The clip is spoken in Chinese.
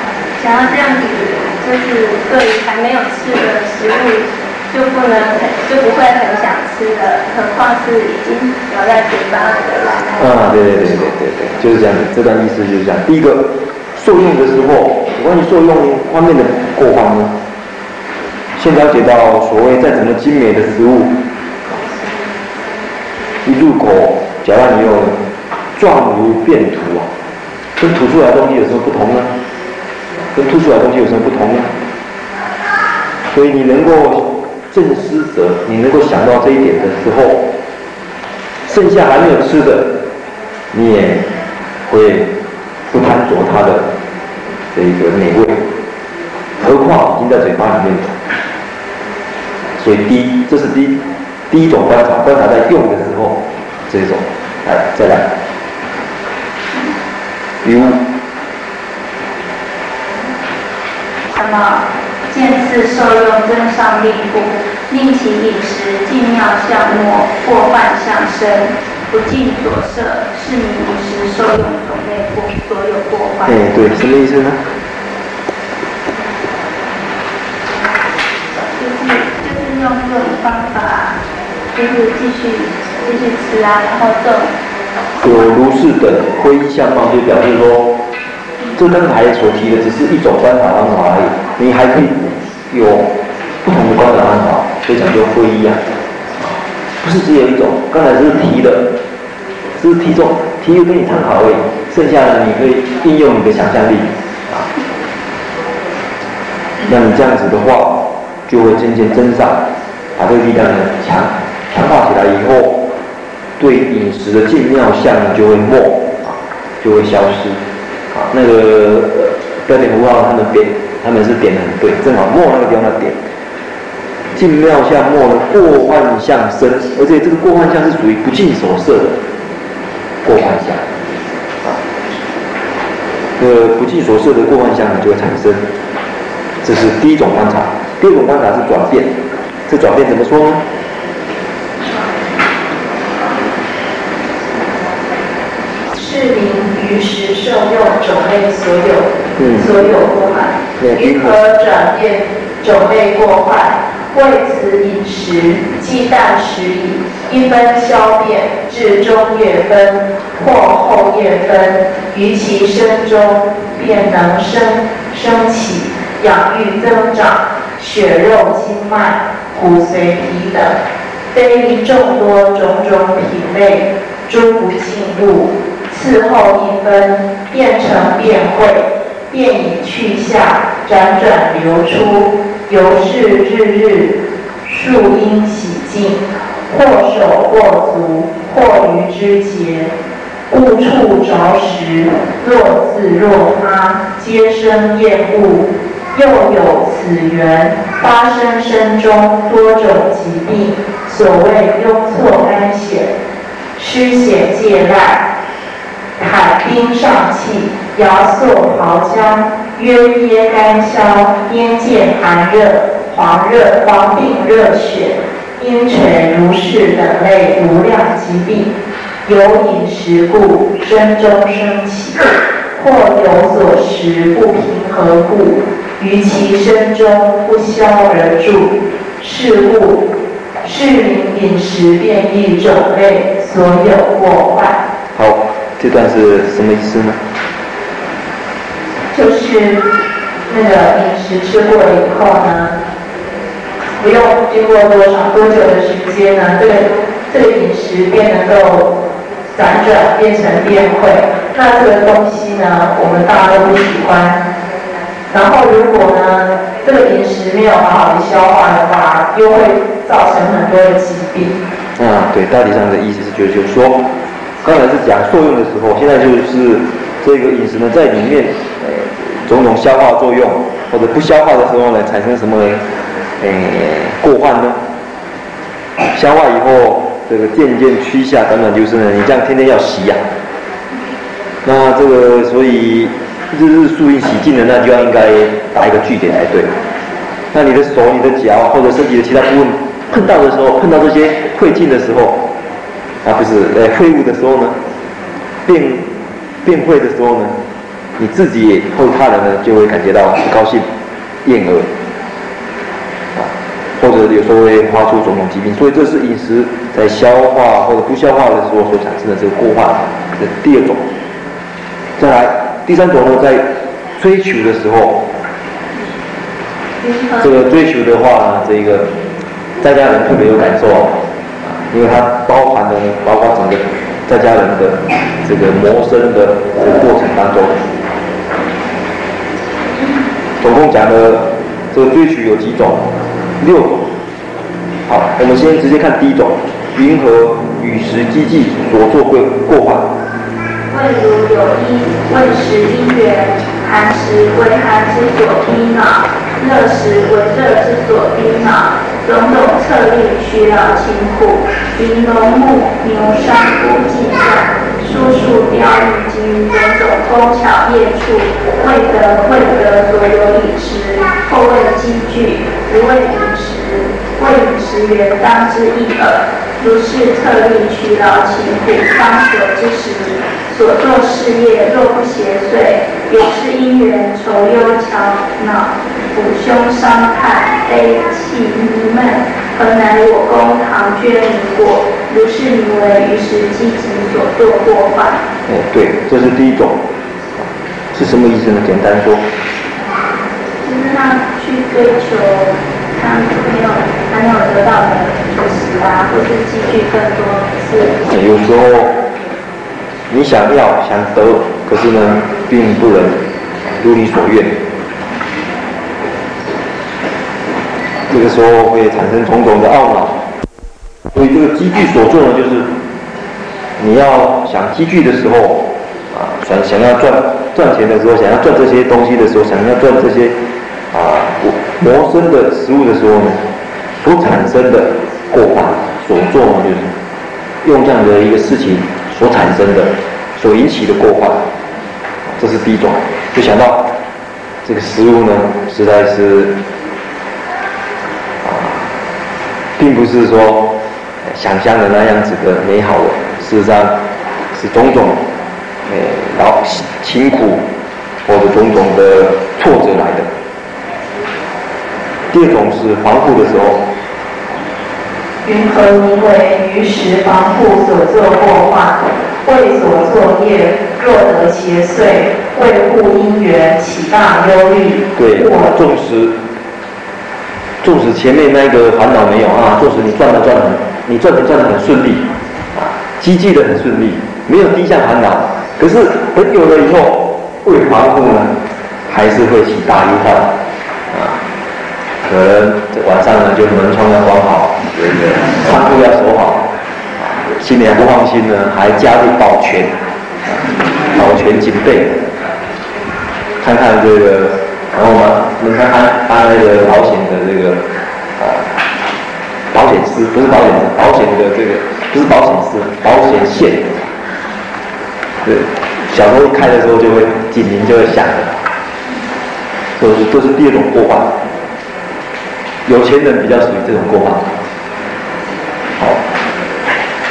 想要这样子，就是对于还没有吃的食物，就不能很就不会很想吃的，何况是已经咬在嘴巴里的了。啊，对对对对对对，就是这样子。这段意思就是这样。第一个，受用的时候，关于受用方面的过方呢，先了解到所谓再怎么精美的食物，一入口嚼烂以后。状如变土啊，跟吐出来的东西有什么不同呢？跟吐出来的东西有什么不同呢？所以你能够正思者，你能够想到这一点的时候，剩下还没有吃的，你也会不贪着它的这个美味，何况已经在嘴巴里面。所以第一，这是第一第一种观察，观察在用的时候，这种，来再来。比如，什么？见次受用增上令故，令其饮食尽妙相末，过患相生，不尽所摄，是名饮食受用种类过所有过患。哎，对，什么意思呢？就是就是用这种方法，就是继续继续吃啊，然后这种。有如是等皈依相貌，就表示说，这刚才所提的只是一种观察方法而已，你还可以有不同的观察方法，所以讲究皈依啊，不是只有一种。刚才只是提的，只是提中提一个给你参考而已，剩下的你可以应用你的想象力啊。那你这样子的话，就会渐渐增长，把这个力量呢强强化起来以后。对饮食的尽妙相就会没啊，就会消失啊。那个标点符号他们点，他们是点的很对，正好没那个地方要点。尽妙相没了，过患相生，而且这个过患相是属于不尽所摄的过患相啊。这个不尽所摄的过患相呢就会产生，这是第一种观察。第二种观察是转变，这转变怎么说呢？市民于时受用种类所有，嗯、所有过满，于可转变种类过坏，为此饮食，忌淡食矣，一分消变，至中月分或后夜分，于其身中便能生生起，养育增长，血肉筋脉、骨髓皮等，非众多种种品类，诸不尽物，次后一分，变成变会，便已去下，辗转流出，由是日日，数应洗净，或手或足，或于肢节。物触着时，若自若他，皆生厌恶。又有此缘，发生身中多种疾病，所谓壅错干血、湿癬疥癞、坎冰上气、牙嗽刨浆、约噎干消、咽见寒热、黄热黄病热血、阴沉如是等类无量疾病。由饮食故，身中生起；或有所食不平和故，于其身中不消而住。是故，是名饮食变异种类所有过患。好，这段是什么意思呢？就是那个饮食吃过了以后呢，不用经过多少多久的时间呢，这个这个饮食便能够。辗转变成变会，那这个东西呢，我们大家都不喜欢。然后如果呢，这个饮食没有好好的消化的话，又会造成很多的疾病。啊，对，大体上的意思是，就是就说，刚才是讲作用的时候，现在就是这个饮食呢，在里面，呃，种种消化作用或者不消化的时候呢，产生什么呢？呃，过患呢？消化以后。这个渐渐趋下，等等，就是呢，你这样天天要洗呀、那这个，所以日日数应洗净的，那就要应该打一个句点才对。那你的手、你的脚或者身体的其他部分碰到的时候，碰到这些秽净的时候，啊，不是呃秽物的时候呢，变变秽的时候呢，你自己或他人呢，就会感觉到不高兴、厌恶啊。或者有时候会发出种种疾病，所以这是饮食在消化或者不消化的时候所产生的这个过患的第二种。再来第三种呢，在追求的时候，这个追求的话呢，这个在家人特别有感受啊，因为它包含了包括整个在家人的这个谋生的这个过程当中，总共讲了这个追求有几种。六种，好，我们先直接看第一种，云和与时俱进所作过过患？谓如有一为食因缘，寒食为寒之所逼恼，热食为热之所逼恼，种种策力屈劳勤苦，如农牧牛商夫计算，书数雕玉金种种工巧业处，未得未得所有饮食，后谓积聚，不谓饮食。为饮食缘当之一耳，如是特力屈劳勤苦方所之时，所作事业若不邪祟，有失因缘愁忧恼恼，苦胸伤叹悲泣郁闷，何乃我功唐捐弥果？如是名为于时积集所作过患。哎，对，这是第一种，是什么意思呢？简单说，就是他去追求他没有。还没有得到的是。有时候你想要想得，可是呢，并不能如你所愿。这个时候会产生种种的懊恼。所以这个积聚所做呢，就是你要想积聚的时候啊，想想要赚赚钱的时候，想要赚这些东西的时候，想要赚这些啊谋生的食物的时候呢。所产生的过患，所作呢，就是用这样的一个事情所产生的、所引起的过患，这是第一种。就想到这个食物呢，实在是啊，并不是说想象的那样子的美好的，事实上是种种诶劳辛苦或者种种的挫折来的。第二种是防护的时候，云何名为于食防护所作过患？为所作业若得邪祟，为护因缘起大忧虑。对，我重视纵使前面那个烦恼没有啊，纵使你赚的赚的，你赚的赚的很顺利，啊，积聚的很顺利，没有低下烦恼，可是等有了以后，为防护呢，还是会起大忧患，啊，可能晚上呢就门窗要关好，对对？仓库要守好。心里还不放心呢，还加入保全，保全警备，看看这个，然后嘛，你看看他那个保险的这个，啊，保险丝不是保险丝，保险的这个不是保险丝，保险线，对，小时候开的时候就会警铃就会响的，都是都是第二种过患，有钱人比较属于这种过法。